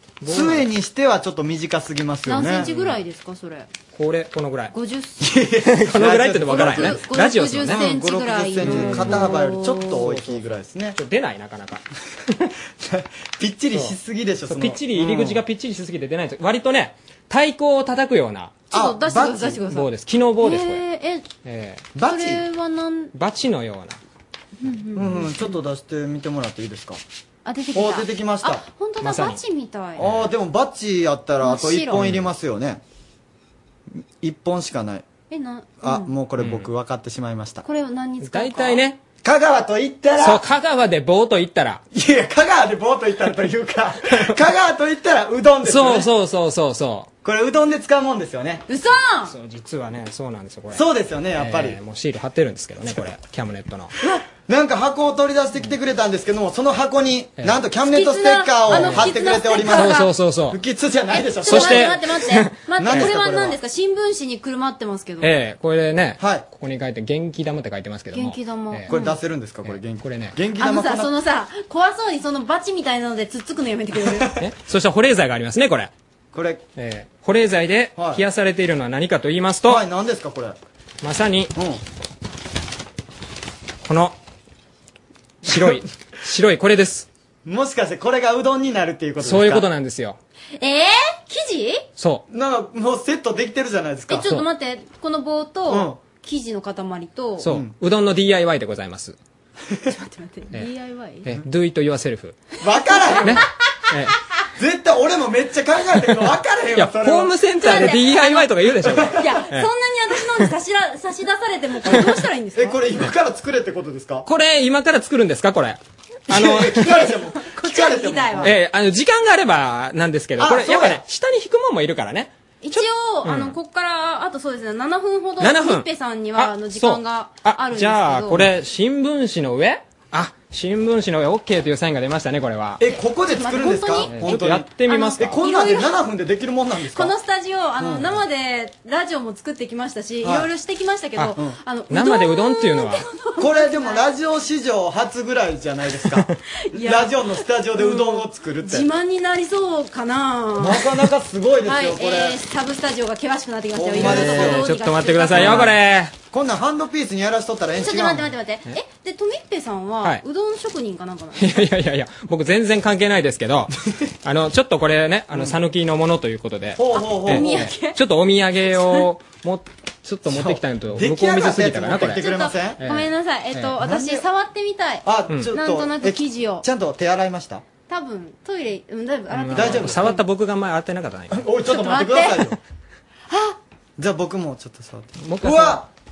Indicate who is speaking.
Speaker 1: 杖にしてはちょっと短すぎますよ
Speaker 2: 何
Speaker 1: ね
Speaker 2: センチぐらいですか、それ。
Speaker 3: これこのぐらい
Speaker 2: 50センチ。
Speaker 3: このぐらいってわからんよね
Speaker 2: 50
Speaker 3: ラジオですよね
Speaker 2: 50センチぐらい
Speaker 1: うん50センチ肩幅よりちょっと大きいぐらいですね
Speaker 3: 出ないなかな か
Speaker 1: ぴっちりしすぎでしょ
Speaker 3: そ
Speaker 1: そうの
Speaker 3: ぴっちり入り口がぴっちりしすぎて出ないんです割とね太鼓を叩くような
Speaker 2: ちょっと出してください、出してください。
Speaker 3: 棒です機能棒ですこれ、
Speaker 2: えー、え、
Speaker 3: ええ
Speaker 2: それはなん、
Speaker 3: バチのような
Speaker 2: うん
Speaker 1: う
Speaker 2: うん
Speaker 1: ん、うん、ちょっと出してみてもらっていいですか
Speaker 2: あ、出てきた。
Speaker 1: お出てきました
Speaker 2: あ、本当
Speaker 1: ま
Speaker 2: だ、
Speaker 1: さに
Speaker 2: バチみたい。
Speaker 1: ああでもバッチやったらあと
Speaker 2: 真っ白
Speaker 1: 1本いりますよね1本しかない
Speaker 2: え、な、
Speaker 1: あ、
Speaker 2: うん
Speaker 1: もうこれ僕分かってしまいました
Speaker 2: これを何に使うか
Speaker 3: 大体ね
Speaker 1: 香川と言ったら
Speaker 3: そう香川で棒と言ったら
Speaker 1: いや香川でボーと言ったらとい うか香川と言ったらうどんですよ
Speaker 3: そう
Speaker 1: ね
Speaker 3: そうそうそうそう
Speaker 1: これうどんで使うもんですよね
Speaker 2: 嘘
Speaker 3: そう実はねそうなんですよこれ
Speaker 1: そうですよねやっぱり
Speaker 3: えーもうシール貼ってるんですけどねこ れキャムネットの
Speaker 1: なんか箱を取り出してきてくれたんですけどもその箱に
Speaker 3: ええ
Speaker 1: なんとキャンネットステッカーを貼ってくれております
Speaker 3: そうそうそうそう
Speaker 1: 不吉じゃないでしょ
Speaker 2: ちょっと
Speaker 3: そして
Speaker 2: 待って待って待って。待っ
Speaker 3: 何
Speaker 2: て、
Speaker 3: ですか
Speaker 2: これは
Speaker 3: これは
Speaker 2: 何ですか新聞紙にくるまってますけど。
Speaker 3: ええこれね、ここに書いて元気玉って書いてますけども
Speaker 2: 元気玉
Speaker 3: ええ
Speaker 2: これ出
Speaker 1: せるんですかこれ
Speaker 3: これね
Speaker 1: 元
Speaker 2: あのさ、
Speaker 3: そ
Speaker 2: そのさ、怖そうにそのバチみたいなのでつっつくのやめてくれる
Speaker 3: そして保冷剤がありますねこれ
Speaker 1: これ
Speaker 3: ええ保冷剤で冷やされているのは何かと言いますと、
Speaker 1: 何ですかこれ
Speaker 3: まさに、この、白い、白いこれです。
Speaker 1: もしかしてこれがうどんになるっていうことですか。
Speaker 3: そういうことなんですよ。
Speaker 2: えー、生地え、
Speaker 3: そう
Speaker 1: なんかもうセットできてるじゃないです
Speaker 2: ちょ
Speaker 3: か。
Speaker 2: っと待って、この棒と、生地の塊と、
Speaker 3: そう、うどんの DIY でございます。え
Speaker 2: DIY?
Speaker 3: え、do it yourself。
Speaker 1: わからへん
Speaker 3: ね。
Speaker 1: 絶対俺もめっちゃ考え てるけど分からへん
Speaker 3: いや、
Speaker 1: よ
Speaker 3: ホームセンターで DIY とか言うでしょ。
Speaker 2: いや、そん
Speaker 3: え
Speaker 2: な
Speaker 3: え
Speaker 2: に私なんで差しら差し出されても、 これどうしたらいいんですか
Speaker 1: え、これ今から作れってことですか
Speaker 3: これ、今から作るんですかこれ。あの、
Speaker 2: こっちは聞きたいわ。
Speaker 3: ええあの、時間があればなんですけど、
Speaker 2: あ
Speaker 3: これ、
Speaker 2: そうだ
Speaker 3: やっ
Speaker 2: よ
Speaker 3: ぱね、下に引くもんもいるからね。
Speaker 2: 一応、
Speaker 3: うん
Speaker 2: あの、こっから、あとそうですね、7分ほど、
Speaker 3: 7分
Speaker 2: ッペさんには、あの、時間があるんですけ
Speaker 3: じ
Speaker 2: ど。
Speaker 3: ゃあ、これ、新聞紙の上あ、新聞紙の上 OK というサインが出ましたね、これは。
Speaker 1: え、ここで作るんですか
Speaker 2: まあ本
Speaker 3: 当にちょっとやってみますか
Speaker 1: え、こんなんで7分でできるもんなんです
Speaker 2: こ
Speaker 1: か
Speaker 2: のスタジオ、あの、
Speaker 1: うん
Speaker 2: 生でラジオも作ってきましたし、い
Speaker 1: はい
Speaker 2: ろいろしてきましたけど、あ,、
Speaker 1: うん
Speaker 2: の、
Speaker 3: 生でうどんっていうのは。
Speaker 1: これでもラジオ史上初ぐらいじゃない ですかラジオのスタジオでうどんを作るって
Speaker 2: 自慢になりそうかな
Speaker 1: なかなかすごいですよ
Speaker 2: はい、え
Speaker 1: これ
Speaker 2: ー、サブスタジオが険しくなってきましたよ。いろいろと
Speaker 1: え
Speaker 2: こ
Speaker 1: ー
Speaker 2: う
Speaker 3: ちょっと待ってくださいよ、これ。
Speaker 1: こんなんハンドピースにやらしとったらええん
Speaker 2: ちょっ
Speaker 1: 違う
Speaker 2: と待って待って待って。え、で、とみっぺさんは、
Speaker 3: はいう
Speaker 2: どん職人かなんかなの
Speaker 3: いやいやいやいや、僕全然関係ないですけ ど、あの、ちょっとこれね、あの、讃岐のものということで、
Speaker 1: ほうほうほう
Speaker 3: え
Speaker 1: お土
Speaker 3: えちょっとお土産を、も、ちょっと持ってきたのと、
Speaker 1: そう
Speaker 3: 向こう見せすぎたかな、こ
Speaker 1: 出
Speaker 3: れ。
Speaker 1: 来上がったやつ持ってきてくれません
Speaker 3: ええ
Speaker 2: ごめんなさい。えっと、
Speaker 3: ええ
Speaker 1: なん
Speaker 2: 私、
Speaker 1: で
Speaker 2: 触ってみたい。
Speaker 1: あ
Speaker 3: うん
Speaker 1: ちょっと
Speaker 2: なんとなく生地を
Speaker 1: え。ちゃんと手洗いました
Speaker 2: 多分、トイレ、うん、だいぶ洗ってきた
Speaker 1: 大丈夫
Speaker 3: 触った僕が前洗ってなかったね。
Speaker 1: おいちょっと待ってくださいよじゃあ僕もちょっと触って
Speaker 3: もう一
Speaker 1: う
Speaker 3: 回
Speaker 1: わ